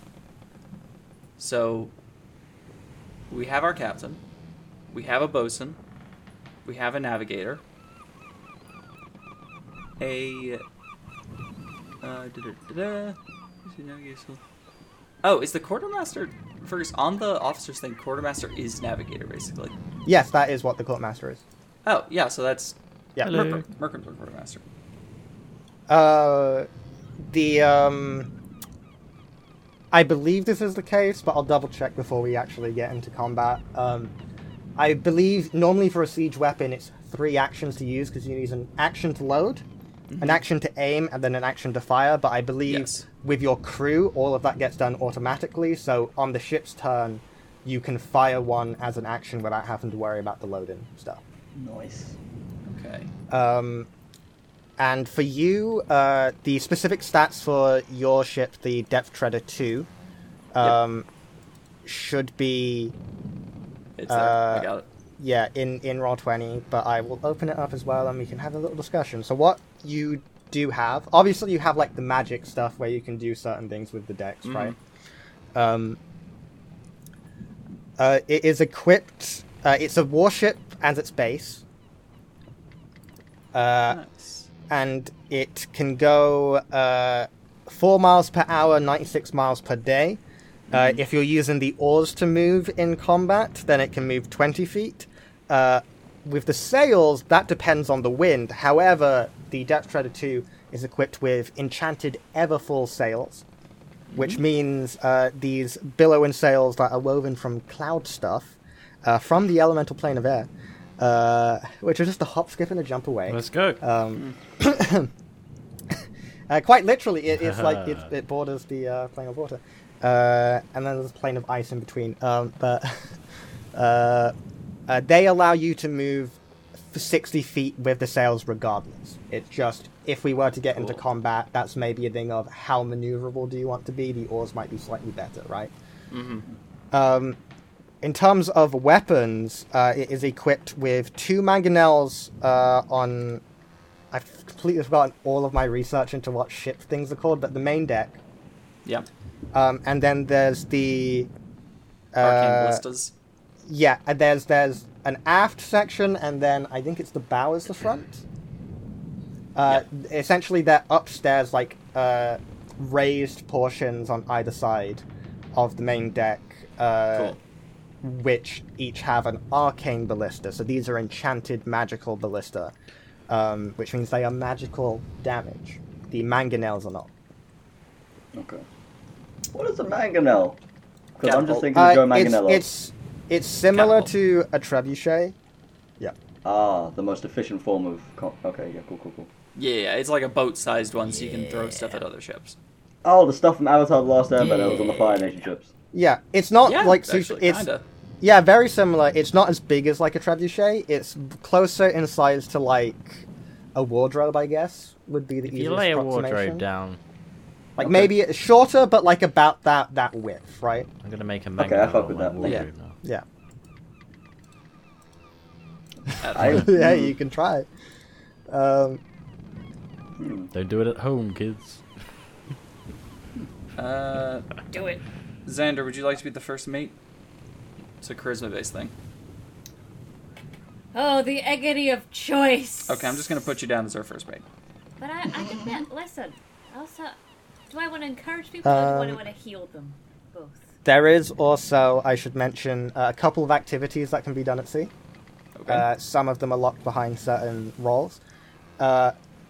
So, we have our captain, we have a bosun, we have a navigator, a. Uh, da-da-da-da. Is he navigation? Oh, is the quartermaster first on the officer's thing? Quartermaster is navigator, basically. Yes, that is what the quartermaster is. Oh, yeah. So that's Yeah. Hello. Merkin, Merkin's our quartermaster. Uh, the um. I believe this is the case, but I'll double check before we actually get into combat. Um, I believe normally for a siege weapon, it's three actions to use because you use an action to load, an action to aim, and then an action to fire. But I believe Yes. with your crew, all of that gets done automatically. So on the ship's turn, you can fire one as an action without having to worry about the loading stuff. Nice. Okay. Um, and for you, uh, the specific stats for your ship, the Depth Treader 2, um, should be, It's there. Uh, I got it. yeah, in, in Roll20, but I will open it up as well and we can have a little discussion. So, what you do have, obviously, you have like the magic stuff where you can do certain things with the decks, Mhm. right? Um, uh, it is equipped, uh, it's a warship as its base. Uh, nice. and it can go uh, four miles per hour, 96 miles per day. Uh, if you're using the oars to move in combat, then it can move 20 feet. Uh, with the sails, that depends on the wind. However, the Depth Treader 2 is equipped with enchanted Everfall sails, which means uh, these billowing sails that are woven from cloud stuff uh, from the elemental plane of air, uh, which are just a hop, skip, and a jump away. Let's go. Um, uh, quite literally, it, it's like it, it borders the uh, plane of water, uh, and then there's a plane of ice in between. Um, but uh, uh, they allow you to move f- 60 feet with the sails, regardless. It's just if we were to get into Cool. combat, that's maybe a thing of how maneuverable do you want to be. The oars might be slightly better, right? Um, in terms of weapons, uh, it is equipped with two mangonels uh, on. I've completely forgotten all of my research into what ship things are called, but the main deck. Yeah. Um, and then there's the. Arcane Uh, ballistas. yeah, and there's there's an aft section, and then I think it's the bow is the front. Uh, Essentially, they're upstairs, like uh, raised portions on either side of the main deck. Uh, Cool. which each have an arcane ballista. So these are enchanted magical ballista, um, which means they are magical damage. The mangonels are not. Okay. What is a mangonel? Because I'm Catapult. just thinking Uh, of Joe it's, Manganello. it's it's similar Catapult. to a trebuchet. Yeah. Ah, the most efficient form of. Co- okay, yeah, cool, cool, cool. Yeah, yeah, it's like a boat-sized one, so you can throw stuff at other ships. Oh, the stuff from Avatar: The Last Airbender that was on the Fire Nation ships. Yeah, it's not yeah, like actually, super- it's kinda. yeah, very similar. It's not as big as like a trebuchet. It's closer in size to like a wardrobe, I guess, would be the If easiest you lay a approximation. wardrobe down, Like Okay. maybe it's shorter, but like about that that width, right? I'm gonna make a Okay, I mango fuck with that. wardrobe Yeah. now. Yeah. At I- one. yeah, you can try. Um, Don't do it at home, kids. uh, Do it. Xander, would you like to be the first mate? It's a charisma-based thing. Oh, the agony of choice. Okay, I'm just gonna put you down as our first mate. But I, I can bet. Listen, also, do I want to encourage people or do I Um, want to heal them? Both. There is also, I should mention, uh, a couple of activities that can be done at sea. Okay. Uh, some of them are locked behind certain roles. Uh,